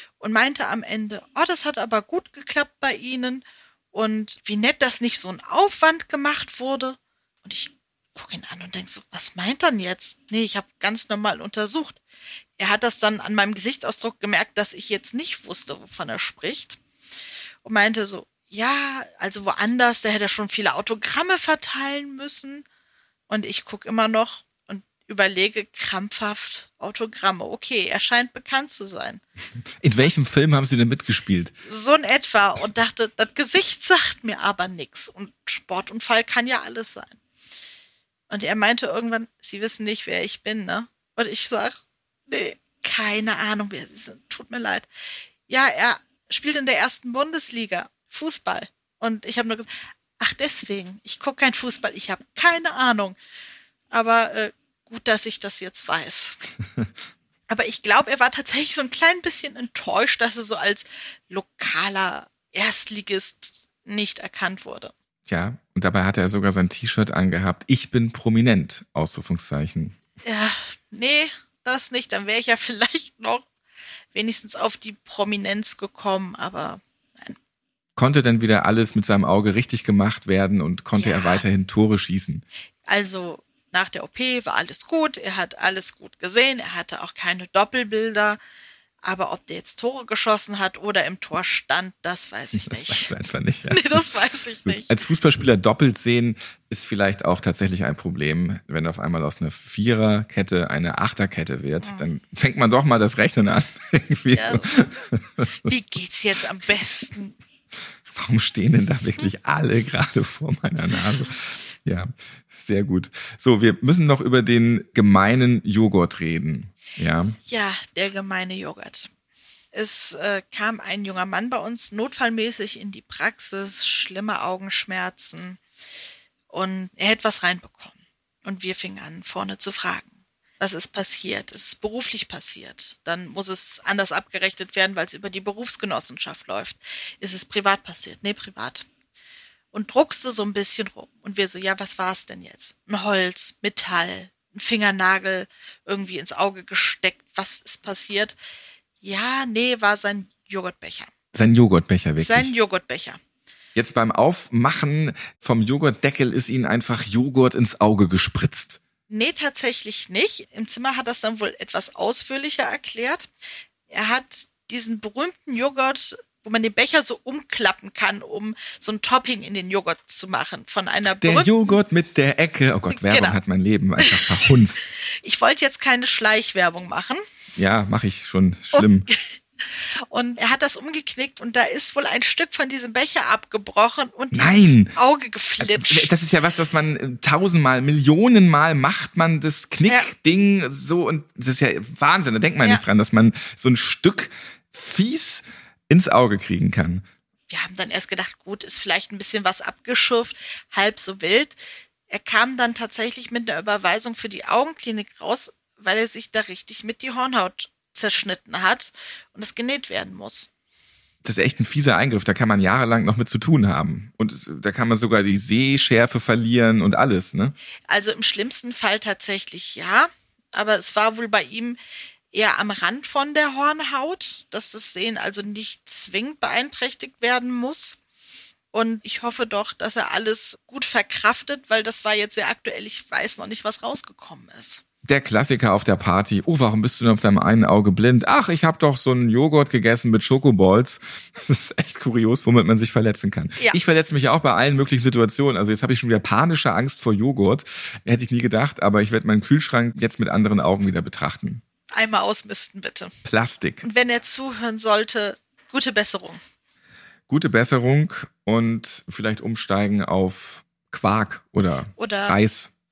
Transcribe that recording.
und meinte am Ende, oh, das hat aber gut geklappt bei Ihnen und wie nett, dass nicht so ein Aufwand gemacht wurde. Und ich gucke ihn an und denke so, was meint er denn jetzt? Nee, ich habe ganz normal untersucht. Er hat das dann an meinem Gesichtsausdruck gemerkt, dass ich jetzt nicht wusste, wovon er spricht. Und meinte so, ja, also woanders, da hätte schon viele Autogramme verteilen müssen. Und ich gucke immer noch und überlege krampfhaft, Autogramme. Okay, er scheint bekannt zu sein. In welchem Film haben Sie denn mitgespielt? So in etwa. Und dachte, das Gesicht sagt mir aber nichts. Und Sportunfall kann ja alles sein. Und er meinte irgendwann, Sie wissen nicht, wer ich bin, ne? Und ich sag, nee, keine Ahnung, wer Sie sind. Tut mir leid. Ja, er spielt in der ersten Bundesliga Fußball. Und ich habe nur gesagt, ach deswegen, ich gucke kein Fußball, ich habe keine Ahnung. Aber äh, gut, dass ich das jetzt weiß. Aber ich glaube, er war tatsächlich so ein klein bisschen enttäuscht, dass er so als lokaler Erstligist nicht erkannt wurde. Tja, und dabei hatte er sogar sein T-Shirt angehabt. Ich bin prominent, Ausrufungszeichen. Ja, nee, das nicht. Dann wäre ich ja vielleicht noch wenigstens auf die Prominenz gekommen, aber nein. Konnte denn wieder alles mit seinem Auge richtig gemacht werden und konnte Ja. er weiterhin Tore schießen? Also nach der OP war alles gut, er hat alles gut gesehen, er hatte auch keine Doppelbilder. Aber ob der jetzt Tore geschossen hat oder im Tor stand, das weiß ich Das nicht. weiß man einfach nicht. Ja. Nee, das weiß ich nicht. Als Fußballspieler doppelt sehen ist vielleicht auch tatsächlich ein Problem. Wenn auf einmal aus einer Viererkette eine Achterkette wird, dann fängt man doch mal das Rechnen an. Ja. so. Wie geht's jetzt am besten? Warum stehen denn da wirklich alle gerade vor meiner Nase? Ja, sehr gut. So, wir müssen noch über den gemeinen Joghurt reden. Ja, Ja, der gemeine Joghurt. Es äh, kam ein junger Mann bei uns notfallmäßig in die Praxis, schlimme Augenschmerzen und er hätte was reinbekommen. Und wir fingen an, vorne zu fragen. Was ist passiert? Ist es beruflich passiert? Dann muss es anders abgerechnet werden, weil es über die Berufsgenossenschaft läuft. Ist es privat passiert? Nee, privat. Und druckste so ein bisschen rum. Und wir so, ja, was war es denn jetzt? Ein Holz, Metall, ein Fingernagel irgendwie ins Auge gesteckt. Was ist passiert? Ja, nee, war sein Joghurtbecher. sein Joghurtbecher wirklich. Sein Joghurtbecher. Jetzt beim Aufmachen vom Joghurtdeckel ist ihnen einfach Joghurt ins Auge gespritzt. Nee, tatsächlich nicht. Im Zimmer hat er es dann wohl etwas ausführlicher erklärt. Er hat diesen berühmten Joghurt, wo man den Becher so umklappen kann, um so ein Topping in den Joghurt zu machen. Von einer Der. Joghurt mit der Ecke. Oh Gott, Werbung Genau. hat mein Leben einfach verhunzt. Ich wollte jetzt keine Schleichwerbung machen. Ja, mache ich schon schlimm. Und er hat das umgeknickt und da ist wohl ein Stück von diesem Becher abgebrochen und Nein! ins Auge geflitscht. Das ist ja was, was man äh, tausendmal, Millionenmal macht man das Knickding so und das ist ja Wahnsinn. Da denkt man Ja. nicht dran, dass man so ein Stück fies ins Auge kriegen kann. Wir haben dann erst gedacht, gut, ist vielleicht ein bisschen was abgeschürft, halb so wild. Er kam dann tatsächlich mit einer Überweisung für die Augenklinik raus, weil er sich da richtig mit die Hornhaut zerschnitten hat und es genäht werden muss. Das ist echt ein fieser Eingriff, da kann man jahrelang noch mit zu tun haben. Und da kann man sogar die Sehschärfe verlieren und alles, ne? Also im schlimmsten Fall tatsächlich ja, aber es war wohl bei ihm eher am Rand von der Hornhaut, dass das Sehen also nicht zwingend beeinträchtigt werden muss. Und ich hoffe doch, dass er alles gut verkraftet, weil das war jetzt sehr aktuell. Ich weiß noch nicht, was rausgekommen ist. Der Klassiker auf der Party. Oh, warum bist du denn auf deinem einen Auge blind? Ach, ich habe doch so einen Joghurt gegessen mit Schokoballs. Das ist echt kurios, womit man sich verletzen kann. Ja. Ich verletze mich ja auch bei allen möglichen Situationen. Also jetzt habe ich schon wieder panische Angst vor Joghurt. Hätte ich nie gedacht, aber ich werde meinen Kühlschrank jetzt mit anderen Augen wieder betrachten. Einmal ausmisten, bitte. Plastik. Und wenn er zuhören sollte, gute Besserung. Gute Besserung und vielleicht umsteigen auf Quark oder, Oder- Reis.